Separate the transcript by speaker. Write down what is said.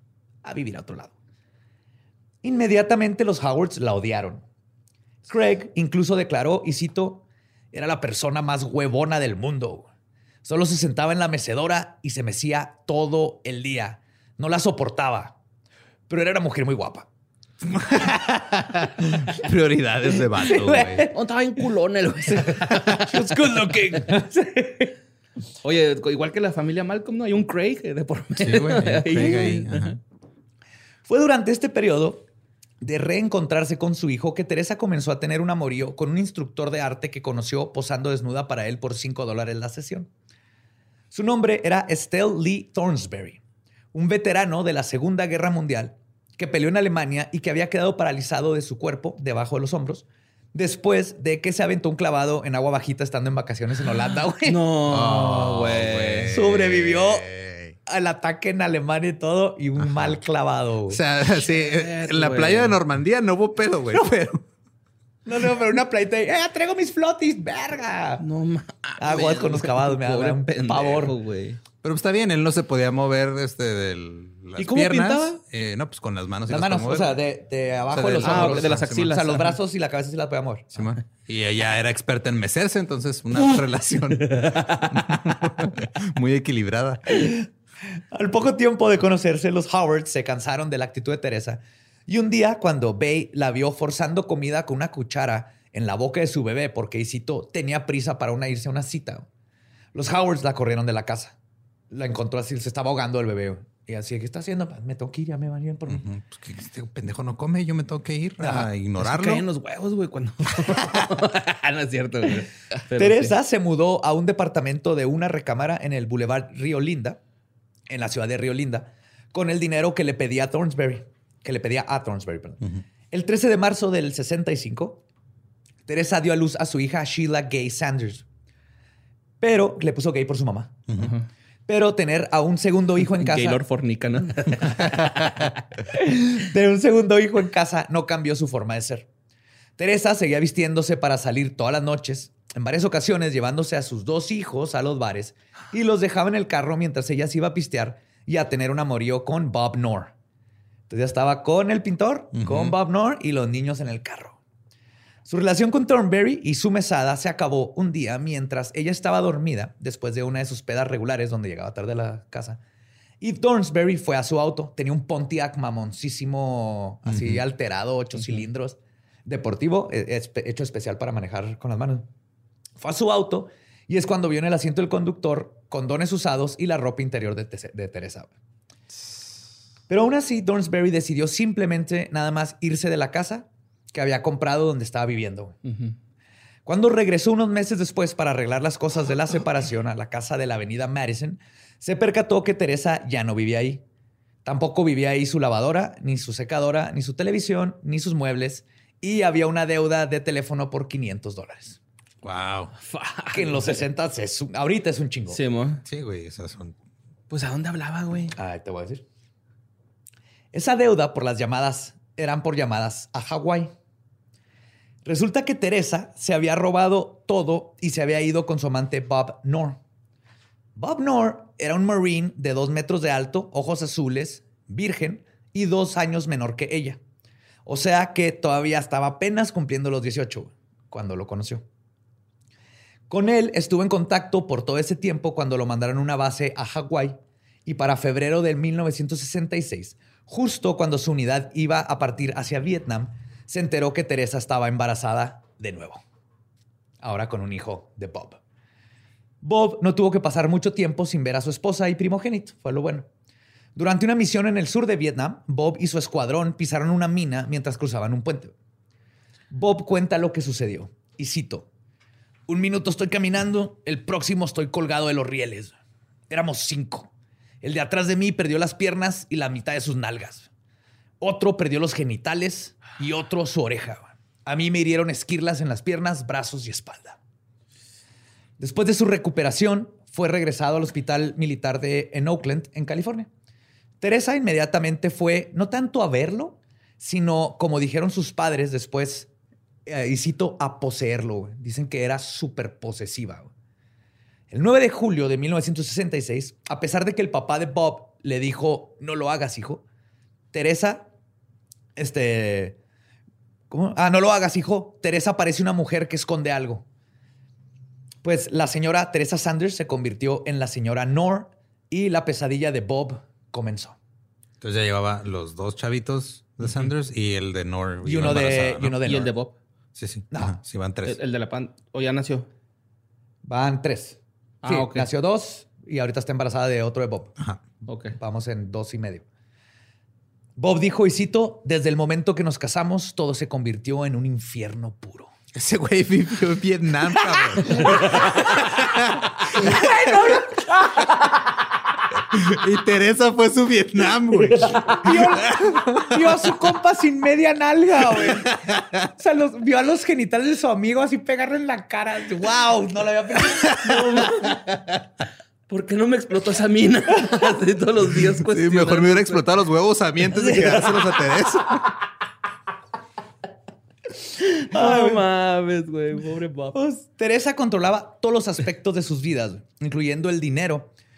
Speaker 1: a, vivir a otro lado. Inmediatamente los Howards la odiaron. Craig incluso declaró, y cito, era la persona más huevona del mundo. Solo se sentaba en la mecedora y se mecía todo el día. No la soportaba. Pero era una mujer muy guapa.
Speaker 2: Prioridades de vato, güey.
Speaker 3: Oh,
Speaker 2: estaba en culón el güey.
Speaker 1: Good looking.
Speaker 2: Oye, igual que la familia Malcolm, ¿no? Hay un Craig de por
Speaker 3: Sí,
Speaker 2: medio.
Speaker 3: güey. Craig ahí, ajá.
Speaker 1: Fue durante este periodo de reencontrarse con su hijo que Teresa comenzó a tener un amorío con un instructor de arte que conoció posando desnuda para él por 5 dólares la sesión. Su nombre era Estelle Lee Thornsberry, un veterano de la Segunda Guerra Mundial que peleó en Alemania y que había quedado paralizado de su cuerpo debajo de los hombros después de que se aventó un clavado en agua bajita estando en vacaciones en Holanda. güey.
Speaker 2: No,
Speaker 3: Oh,
Speaker 2: güey.
Speaker 1: Sobrevivió al ataque en Alemania y todo y un mal clavado.
Speaker 3: O sea, sí, en la playa de Normandía no hubo pedo, güey. Pero
Speaker 1: No, no, pero una playita y, ¡eh, traigo mis flotis, verga!
Speaker 2: No mames.
Speaker 1: Aguas con los clavados, me da un
Speaker 2: pendejo,
Speaker 1: pavor.
Speaker 2: güey.
Speaker 3: Pero está bien, él no se podía mover este, de las
Speaker 2: ¿Y cómo
Speaker 3: piernas.
Speaker 2: pintaba?
Speaker 3: Eh, no, pues con las manos.
Speaker 1: Las
Speaker 3: las
Speaker 1: manos, o sea, de, de abajo
Speaker 3: O sea,
Speaker 1: de los
Speaker 2: ah,
Speaker 1: hombros.
Speaker 2: de las
Speaker 1: O
Speaker 2: axilas.
Speaker 1: sea, los brazos y la cabeza sí las podía mover.
Speaker 3: Sí, y ella era experta en mecerse, entonces una relación muy equilibrada.
Speaker 1: Al poco tiempo de conocerse, los Howard se cansaron de la actitud de Teresa. Y un día, cuando Bay la vio forzando comida con una cuchara en la boca de su bebé, porque, y cito, tenía prisa para una irse a una cita, los Howards la corrieron de la casa. La encontró así, se estaba ahogando el bebé. Y así, ¿qué está haciendo? Me tengo que ir, ya me van bien por mí.
Speaker 3: Pues este pendejo no come, yo me tengo que ir
Speaker 1: Ajá.
Speaker 3: a
Speaker 2: Se
Speaker 3: ignorarlo.
Speaker 2: caen los huevos, güey, cuando. no es cierto, güey.
Speaker 1: Teresa se mudó a un departamento de una recámara en el Boulevard Río Linda, en la ciudad de Río Linda, con el dinero que le pedía a Thornsberry, que le pedía a Thornsberry. perdón. El 13 de marzo del 65, Teresa dio a luz a su hija Sheila Gay Sanders, pero le puso gay por su mamá. Pero tener a un segundo hijo en casa,
Speaker 2: Gaylord fornica, ¿no?
Speaker 1: tener un segundo hijo en casa no cambió su forma de ser. Teresa seguía vistiéndose para salir todas las noches, en varias ocasiones llevándose a sus dos hijos a los bares y los dejaba en el carro mientras ella se iba a pistear y a tener un amorío con Bob Knorr. Entonces ya estaba con el pintor, con Bob Knorr y los niños en el carro. Su relación con Thornberry y su mesada se acabó un día mientras ella estaba dormida después de una de sus pedas regulares donde llegaba tarde a la casa. Y Thornsberry fue a su auto. Tenía un Pontiac mamoncísimo, así alterado, ocho cilindros, deportivo, espe- hecho especial para manejar con las manos. Fue a su auto y es cuando vio en el asiento del conductor condones usados y la ropa interior de, Te- de Teresa. Pero aún así, Thornsberry decidió simplemente nada más irse de la casa que había comprado donde estaba viviendo. Cuando regresó unos meses después para arreglar las cosas de la separación a la casa de la avenida Madison, se percató que Teresa ya no vivía ahí. Tampoco vivía ahí su lavadora, ni su secadora, ni su televisión, ni sus muebles. Y había una deuda de teléfono por 500 dólares.
Speaker 3: Wow.
Speaker 1: Que en los 60 es un- ahorita es un chingo.
Speaker 2: Sí, mo.
Speaker 3: Sí, güey, esas son.
Speaker 2: Pues, ¿a dónde hablaba, güey?
Speaker 1: Ahí te voy a decir. Esa deuda por las llamadas eran por llamadas a Hawái. Resulta que Teresa se había robado todo y se había ido con su amante Bob Knorr. Bob Knorr era un marine de dos metros de alto, ojos azules, virgen y dos años menor que ella. O sea que todavía estaba apenas cumpliendo los 18 cuando lo conoció. Con él estuvo en contacto por todo ese tiempo cuando lo mandaron a una base a Hawái y para febrero de 1966, justo cuando su unidad iba a partir hacia Vietnam, se enteró que Teresa estaba embarazada de nuevo. Ahora con un hijo de Bob. Bob no tuvo que pasar mucho tiempo sin ver a su esposa y primogénito, fue lo bueno. Durante una misión en el sur de Vietnam, Bob y su escuadrón pisaron una mina mientras cruzaban un puente. Bob cuenta lo que sucedió, y cito, un minuto estoy caminando, el próximo estoy colgado de los rieles. Éramos cinco. El de atrás de mí perdió las piernas y la mitad de sus nalgas. Otro perdió los genitales y otro su oreja. A mí me hirieron esquirlas en las piernas, brazos y espalda. Después de su recuperación, fue regresado al hospital militar de, en Oakland, en California. Teresa inmediatamente fue, no tanto a verlo, sino, como dijeron sus padres después, eh, y cito, a poseerlo. Dicen que era súper posesiva. El 9 de julio de 1966, a pesar de que el papá de Bob le dijo, no lo hagas, hijo, Teresa, este, ¿cómo? Ah, no lo hagas, hijo. Teresa parece una mujer que esconde algo. Pues la señora Teresa Sanders se convirtió en la señora Nor y la pesadilla de Bob comenzó.
Speaker 3: Entonces ya llevaba los dos chavitos de Sanders y el de Nor.
Speaker 1: Y uno de, y uno de
Speaker 2: Y el de Bob.
Speaker 3: Sí, sí.
Speaker 1: No.
Speaker 3: Ajá, sí, van tres.
Speaker 2: El, el de la pan. O ya nació.
Speaker 1: Van tres.
Speaker 2: Ah,
Speaker 1: Sí,
Speaker 2: ok.
Speaker 1: nació dos y ahorita está embarazada de otro de Bob.
Speaker 3: Ajá.
Speaker 2: Ok.
Speaker 1: Vamos en dos y medio. Bob dijo, y cito, desde el momento que nos casamos, todo se convirtió en un infierno puro.
Speaker 3: Ese güey vivió en Vietnam, cabrón. y Teresa fue su Vietnam, güey.
Speaker 1: Vio, vio a su compa sin media nalga, güey. O sea, los- vio a los genitales de su amigo así pegarle en la cara. ¡Wow! No lo había pensado.
Speaker 2: ¿Por qué no me explotó esa mina? Así todos los días.
Speaker 3: Sí, mejor me hubiera explotado los huevos a mí antes de quedárselos a Teresa.
Speaker 2: No mames, güey. Pobre Bob.
Speaker 1: Pues, Teresa controlaba todos los aspectos de sus vidas, incluyendo el dinero,